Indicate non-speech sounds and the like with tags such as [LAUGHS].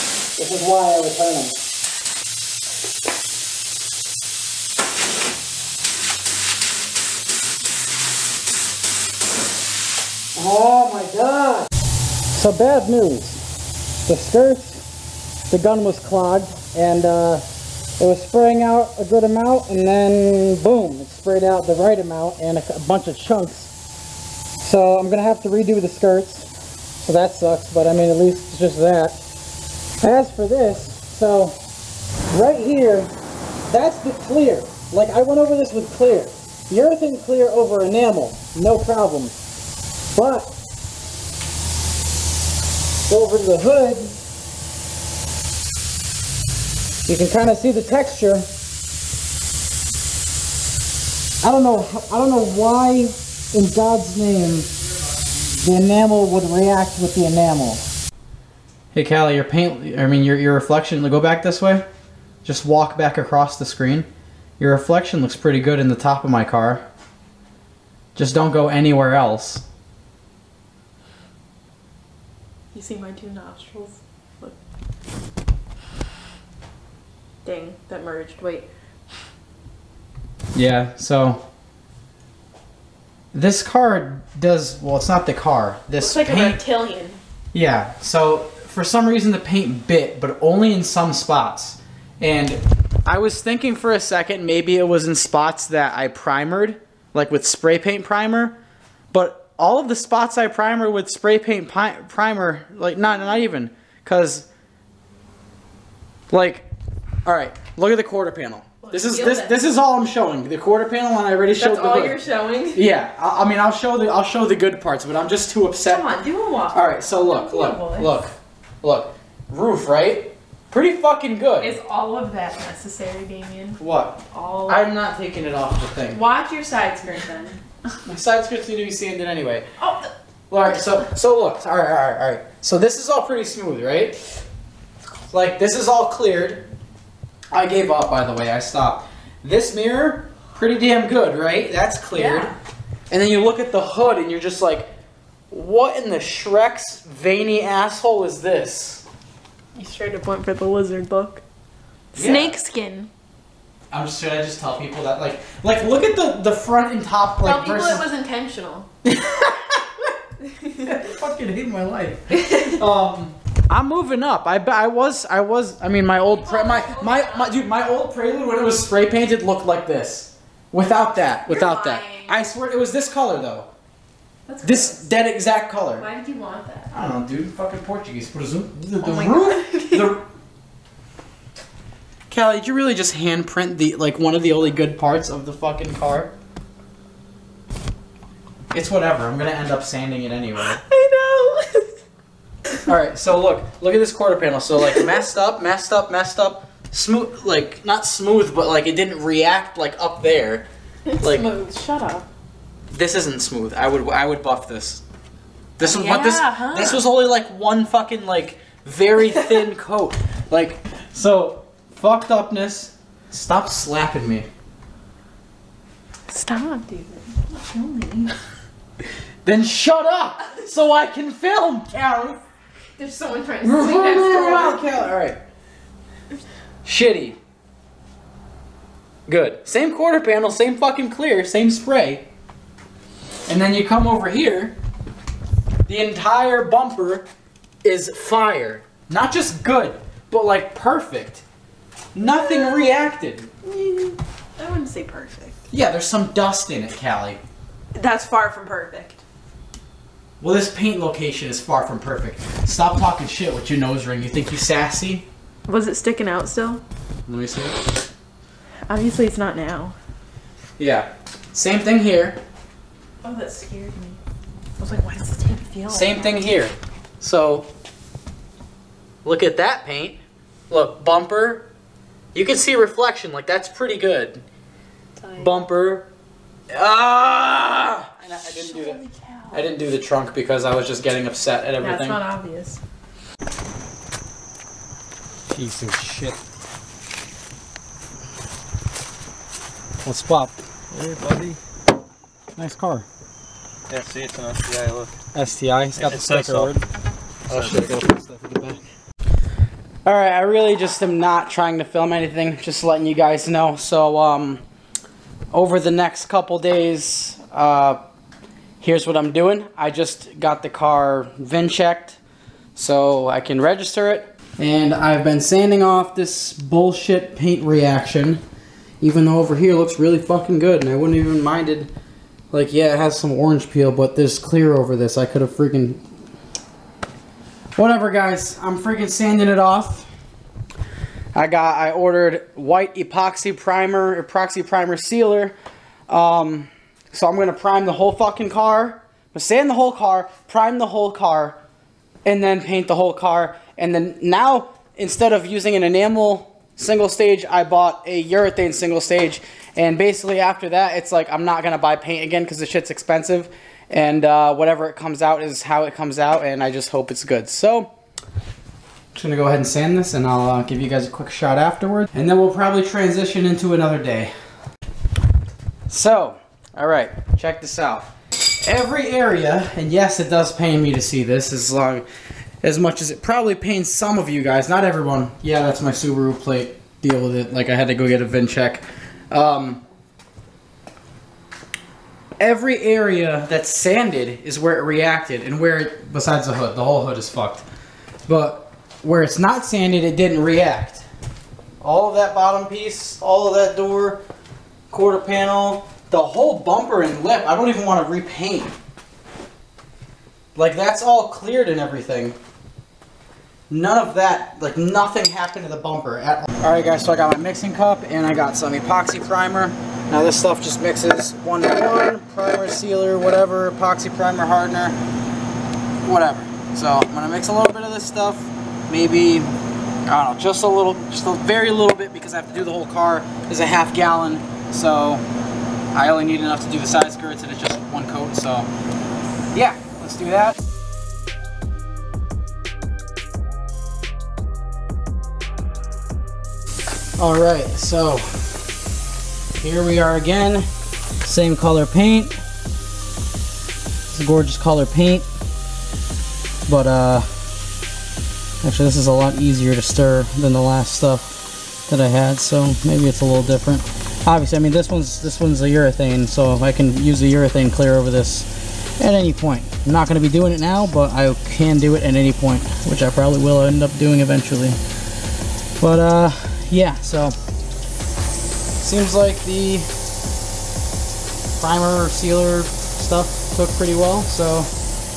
This is why I return them. Oh my god! So bad news. The skirts, the gun was clogged and uh, it was spraying out a good amount and then boom, it sprayed out the right amount and a, a bunch of chunks. So I'm gonna have to redo the skirts. So that sucks, but I mean at least it's just that. As for this, so right here, that's the clear. Like I went over this with clear. Urethane clear over enamel, no problem. But over the hood, you can kind of see the texture. I don't know. I don't know why, in God's name, the enamel would react with the enamel. Hey Callie, your paint. I mean, your your reflection. Go back this way. Just walk back across the screen. Your reflection looks pretty good in the top of my car. Just don't go anywhere else. You see my two nostrils? Look. Dang, that merged. Wait. Yeah, so this car does well. It's not the car. This Looks like a paint. reptilian. Yeah, so for some reason the paint bit, but only in some spots. And I was thinking for a second maybe it was in spots that I primered, like with spray paint primer, but all of the spots I primer with spray paint pi- primer, like not not even, cause like, all right, look at the quarter panel. This is this this is all I'm showing. The quarter panel, and I already showed That's the all hood. you're showing? Yeah, I, I mean I'll show the I'll show the good parts, but I'm just too upset. Come on, do a walk. All right, so look, Yeah, look, boy. look, look. Roof, right? Pretty fucking good. Is all of that necessary, Damian? what? All. I'm not taking it off the thing. Watch your side skirt then. My side skirts need to be sanded anyway. Oh, All right, so so look. All right, all right, all right. So this is all pretty smooth, right? Like this is all cleared. I gave up, by the way. I stopped. This mirror, pretty damn good, right? That's cleared. Yeah. And then you look at the hood, and you're just like, what in the Shrek's veiny asshole is this? you straight up went for the lizard look. Yeah. Snake skin. I'm just should I just tell people that like like look at the the front and top like Tell people versus it was intentional. [LAUGHS] I fucking hate my life. [LAUGHS] um, I'm moving up. I, I was I was I mean my old pre- my, my my dude my old Prelude when it was spray painted looked like this. Without that, without that. I swear it was this color though. That's This dead exact color. Why did you want that? I don't know, dude. Fucking Portuguese. Put a zoom. The, the Oh my roof. God. the. [LAUGHS] Callie, did you really just handprint the like one of the only good parts of the fucking car? It's whatever. I'm gonna end up sanding it anyway. [LAUGHS] I know. [LAUGHS] All right, so look, look at this quarter panel. So like messed up, messed up, messed up, smooth, like not smooth, but like it didn't react like up there. It's Like- smooth. Shut up. This isn't smooth. I would I would buff this. This was Yeah, what this huh? this was only like one fucking like very [LAUGHS] thin coat. Like so fucked upness. Stop slapping me. Stop, dude. Kill me. [LAUGHS] Then shut up so I can film, Callie. There's someone trying to [LAUGHS] sleep next door. All right. Shitty. Good. Same quarter panel, same fucking clear, same spray. And then you come over here. The entire bumper is fire. Not just good, but like perfect. Nothing uh, reacted. Mm, I wouldn't say perfect. Yeah, there's some dust in it, Callie. That's far from perfect. Well, this paint location is far from perfect. Stop talking shit with your nose ring. You think you sassy? Was it sticking out still? Let me see. Obviously, it's not now. Yeah. Same thing here. Oh, that scared me. I was like, why does this tape feel? Same thing here. So, look at that paint. Look, bumper. You can see reflection. Like, that's pretty good. Bumper. Ah! I, I didn't do that. Holy cow. I didn't do the trunk because I was just getting upset at everything. That's everything. not obvious. Piece of shit. What's Pop? Hey, buddy. Nice car. Yeah, see, it's an STI, look. STI. He's got It the says sticker so. word. Oh shit, go put stuff in the back. Alright, I really just am not trying to film anything, just letting you guys know. So, um, over the next couple days, uh, here's what I'm doing. I just got the car VIN checked so I can register it. And I've been sanding off this bullshit paint reaction, even though over here looks really fucking good, and I wouldn't even minded. Like, yeah, it has some orange peel, but there's clear over this. I could have freaking Whatever, guys. I'm freaking sanding it off. I got. I ordered white epoxy primer, epoxy primer sealer. Um, so I'm gonna prime the whole fucking car. I'm sand the whole car, prime the whole car, and then paint the whole car. And then now, instead of using an enamel single stage, I bought a urethane single stage. And basically, after that, it's like I'm not gonna buy paint again because the shit's expensive. And uh, whatever it comes out is how it comes out, and I just hope it's good. So, just gonna go ahead and sand this, and I'll uh, give you guys a quick shot afterward, and then we'll probably transition into another day. So, all right, check this out. Every area, and yes, it does pain me to see this, as long as much as it probably pains some of you guys, not everyone. Yeah, that's my Subaru plate. Deal with it. Like I had to go get a VIN check. Um, every area that's sanded is where it reacted, and where it, besides the hood, the whole hood is fucked. But where it's not sanded, it didn't react. All of that bottom piece, all of that door, quarter panel, the whole bumper and lip, I don't even want to repaint. Like that's all cleared and everything. None of that, like nothing happened to the bumper at all. Alright guys, so I got my mixing cup and I got some epoxy primer. Now this stuff just mixes one to one, primer, sealer, whatever, epoxy primer, hardener, whatever. So I'm gonna mix a little bit of this stuff, maybe, I don't know, just a little, just a very little bit because I have to do the whole car. Is a half gallon, so I only need enough to do the side skirts and it's just one coat, so yeah, let's do that. All right, so here we are again. Same color paint. It's a gorgeous color paint. But uh actually this is a lot easier to stir than the last stuff that I had, so maybe it's a little different. Obviously, I mean this one's this one's a urethane, so I can use the urethane clear over this at any point. I'm not going to be doing it now, but I can do it at any point, which I probably will end up doing eventually. But uh yeah, so seems like the primer sealer stuff took pretty well. So